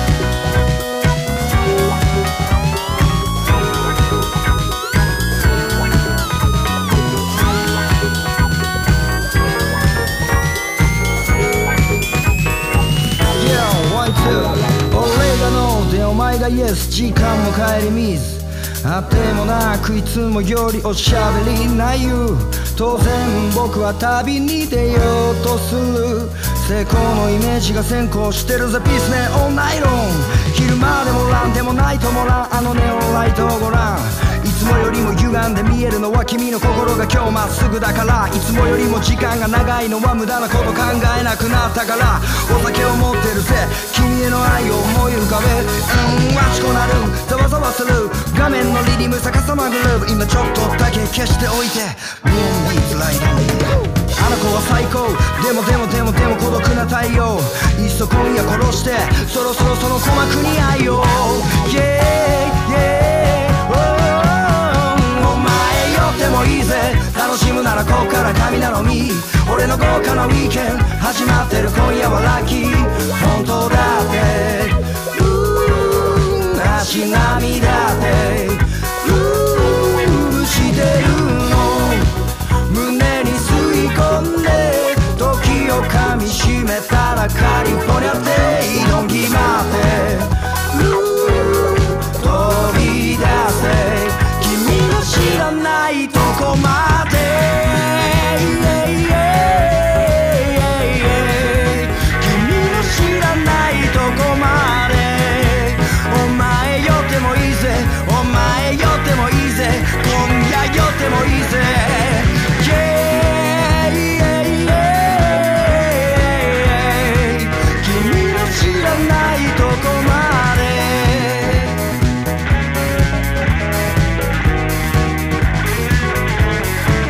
Yeah, one, two 俺がノーでお前がイエス時間も帰りずあってもなくいつもよりおしゃべりないよ当然僕は旅に出ようとする成功のイメージが先行してるぜピースネオンナイロン昼間でもランでもないともらんあのネオンライトをご覧いつもよりも歪んで見えるのは君の心が今日まっすぐだからいつもよりも時間が長いのは無駄なこと考えなくなったからお酒を持ってるぜ君への愛を思い浮かべうんわしこなるざわざわする画面のリリム逆さまグルーブ今ちょっとだけ消しておいて Me and these light on あの子は最高でもでもでもでも孤独な太陽いっそ今夜殺してそろそろその鼓膜に愛を Yeah, yeah お前よってもいいぜ楽しむならここから神頼み俺の豪華なウィーケンド始まってる今夜はラッキー本当だってうーん足並みだってうーんしてるの胸に吸い込んで時を噛みしめたらカリフォルニアで挑んぎまってうーん飛び出せ君の知らないとこまで君の知らないとこまでお前よってもいいぜお前よってもいいぜ今夜よってもいいぜ Yeah, yeah, yeah 君の知らないとこまでお前よっ